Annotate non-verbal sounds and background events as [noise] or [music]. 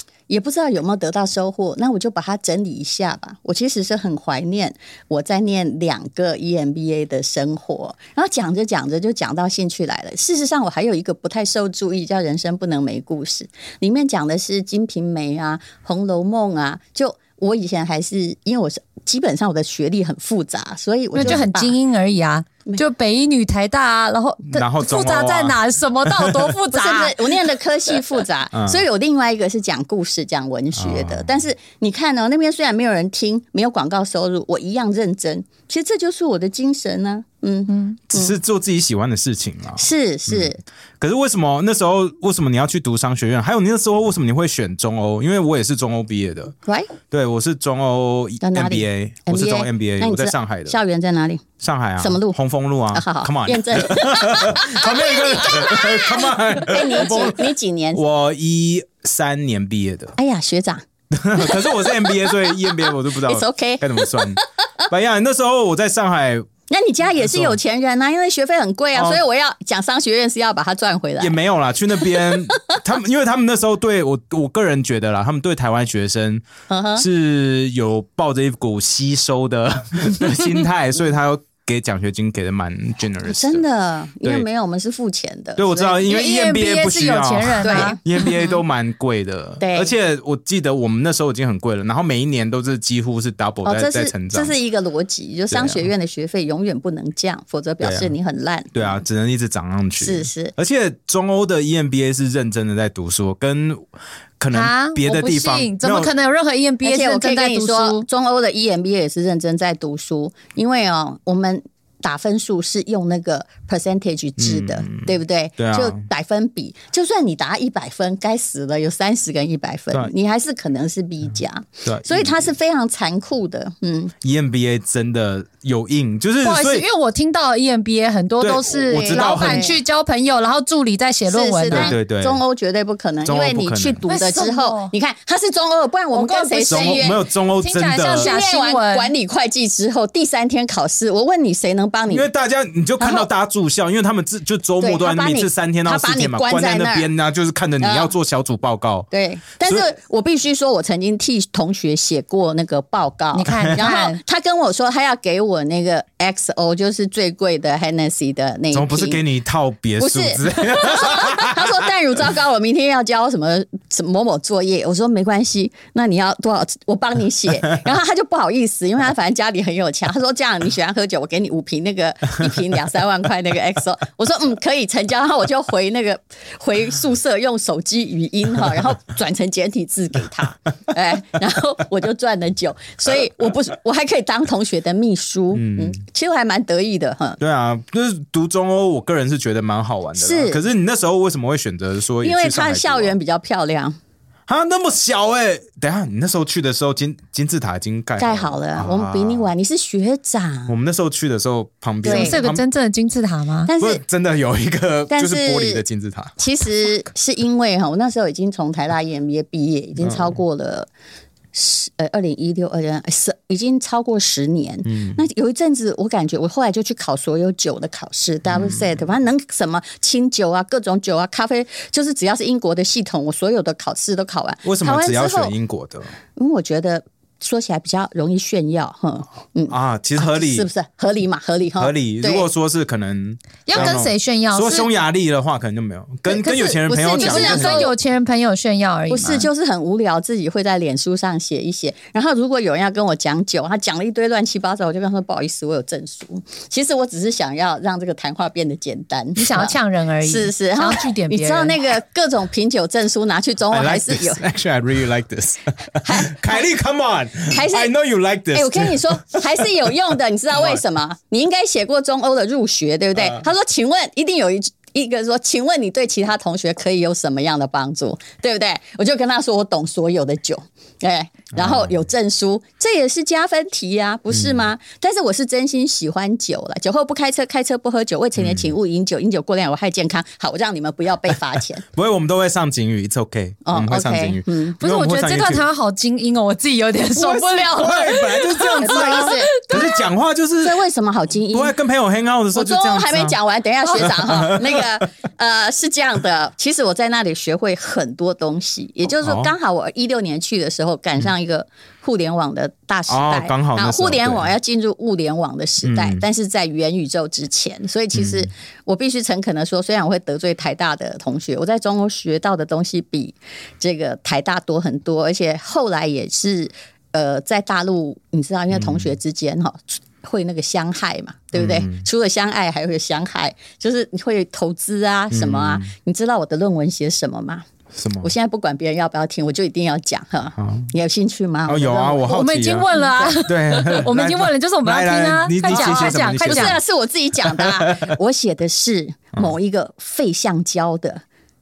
也不知道有没有得到收获，那我就把它整理一下吧。我其实是很怀念我在念两个 E EMBA 的生活，然后讲着讲着就讲到兴趣来了。事实上，我还有一个不太受注意，叫《人生不能没故事》，里面讲的是《金瓶梅》啊，《红楼梦》啊。就我以前还是因为我是基本上我的学历很复杂，所以我那就很把精英而已啊，就北一女、台大啊，然后然后中复欧啊杂在哪？什么到底多复 [laughs] 不是不杂是？，我念的科系复杂 [laughs] 嗯，所以有另外一个是讲故事、讲文学的哦。但是你看哦，那边虽然没有人听，没有广告收入，我一样认真。其实这就是我的精神呢、嗯嗯，只是做自己喜欢的事情啊。是是，可是为什么那时候为什么你要去读商学院？还有你那时候为什么你会选中欧？因为我也是中欧毕业的， right 对我是中欧在哪里 MBA，我是中欧那 MBA，你我知在道上海的，校园在哪里？上海啊，什么路红枫路啊啊，好好，Come 验 on， [laughs] 证。旁边有一个人 [laughs] ，Come on，哎，你 [laughs] 几你几年？我一三年毕业的， [laughs] 哎呀，学长，可是我是 MBA，所以 E EMBA 我都不知道 It's okay 该怎么算。白呀，那时候我在上海，那你家也是有钱人啊，因为学费很贵啊，哦所以我要讲商学院是要把它赚回来也。没有啦，去那边他们，因为他们那时候对我，我个人觉得啦，他们对台湾学生嗯哼是有抱着一股吸收的的心态，所以他要给奖学金给的蛮 generous，真。的，因为对没有我们是付钱的。对，我知道，所以因为 E EMBA 不是需有要，E 钱人啊对， EMBA 都蛮贵的，对而且我记得我们那时候已经很贵了，然后每一年都是几乎是 double 哦，在、这在是成长，啊这是一个逻辑，就商学院的学费永远不能降，否则表示你很烂。对啊，只能一直涨上去。是是而且中欧的 E EMBA 是认真的在读书，跟可啊能，别的我不地方、信怎么没有可能有任何 E EMBA 而且我是可以正在跟你读说书，？中欧的 E EMBA 也是认真在读书，因为哦，我们打分数是用那个 percentage 制的，对不对？对啊就百分比，就算你答一百分，该死了，有三十跟一百分对，嗯你还是可能是 B 加，对，啊 E 所以它是非常残酷的。嗯， EMBA 真的有硬，就是不好意所思，以因为我听到 E EMBA 很多对都我是知道老很板去交朋友，然后助理在写论是是，文但啊。对对对中欧绝对不可能，因中欧为不你可能去读了之为什么后，你看它是中欧，不然我们我根跟本不谁签中欧约？没有中欧听真起来像假的，念完管理会计之后，第三天考试，我问你谁能帮你因？为大家你就看然到后大家住校，因为他们自就周末对都在他那把边你是三天到他四把你天嘛，关关在在那儿那边呢、啊就是看着你嗯要做小组报告。对，但是所以我必须说，我曾经替同学写过那个报告。你看然你后看他跟我说，他要给我那个 XO，就是最贵的 Hennessy 的那一怎么不是瓶给你一套别不墅是之类的？ [laughs] 他说：“淡如，糟糕，我明天要交什么什么某某作业。”我说：“没关系，那你要多少，我帮 [laughs] 你写。”然后他就不好意思，因为他反正家里很有钱。他说：“这样你喜欢喝酒，我给你五瓶那个一瓶两三万块那个 XO。”我说：“嗯，可以成交。”然后我就回那个回宿舍用手机语音哈，然后转成简体字给他，哎，然后我就赚了酒，所以我不是我还可以当同学的秘书，嗯，其实我还蛮得意的 [laughs] 哈。对啊，就是读中欧，我个人是觉得蛮好玩的啦。是可是你那时候为什么会选择说也因去上为他海的读啊校园比较漂亮，啊那么小哎、等一下你那时候去的时候金金字塔已经盖盖好了，我们比你。哎啊晚，你是学长我，们那时候去的时候旁边对是有个旁真正的金字塔吗？但不是是真的有一个但就是是玻璃的金字塔，其实是因为哈，我那时候已经从台大 EMBA 毕业，已经超过了。十呃，二零一六二零十已经超过十年。嗯那有一阵子，我感觉我后来就去考所有酒的考嗯试，WSET，、反正能什么清酒啊、各种酒啊、咖啡，就是只要是英国的系统，我所有的考试都考完。为什考么完只之要后选，英国的因为我觉得说起来比较容易炫耀，哼，啊？其实合理是不是合理嘛？合理哈，合理。对如果说是可能要跟谁炫耀？说是匈牙利的话，可能就没有跟可跟是有钱人不朋是友你讲不就是要没有，跟有钱人朋友炫耀而已吗不是，就是很无聊，自己会在脸书上写一写。然后如果有人要跟我讲酒，他讲了一堆乱七八糟，我就跟他说不好意思，我有证书。其实我只是想要让这个谈话变得简单。你想要呛人而已，是是，想然要后据点你别人。知道那个各种品酒证书拿去中欧 I 哦还 like 是有 this. [laughs] Actually, I really like this. [laughs] 凯莉，Come on! 还是 I know you like 哎、 this. 我跟你说，还是有用的，你知道为什么？你应该写过中欧的入学，对不对？他说，请问一定有一一个说，请问你对其他同学可以有什么样的帮助，对不对？我就跟他说，我懂所有的酒，哎，然后有证书，这也是加分题呀、不是吗？但是我是真心喜欢酒了，酒后不开车，开车不喝酒，未成年请勿饮酒，饮酒过量有害健康。好，我让你们不要被罚钱。 [laughs] 不会，我们都会上警语，It's OK，哦我们会上 OK，警语。嗯不是，我觉得这段台湾好精英哦， [laughs] 我自己有点受不了对，了。会本来就是这样子啊。可是讲话就是这为什么好精英不？会跟朋友 hang out 的时候我就这中文样子啊。还没讲完，等一下学长哈，那个呃是这样的，其实我在那里学会很多东西，也就是说哦刚好我一六年去的时候赶上一个互联网的大时代哦，刚好那时候啊互联网要进入物联网的时代，但是在元宇宙之前，所以其实我必须诚恳的说，虽然我会得罪台大的同学，我在中国学到的东西比这个台大多很多，而且后来也是呃，在大陆你知道，因为同学之间哈、会那个相害嘛，对不对？除了相爱，还会相害，就是你会投资啊什么啊。你知道我的论文写什么吗？什么我？现在不管别人要不要听，我就一定要讲哈好。你有兴趣吗？哦，有啊，我我好奇啊我们已经问了啊，，[laughs] 对 [laughs] 我们已经问了就是我们要来来听啊你快你写讲快什么？讲你快写的论文不什是么啊， [laughs] 嗯是我自己讲的、啊，我写的是某一个废橡胶的。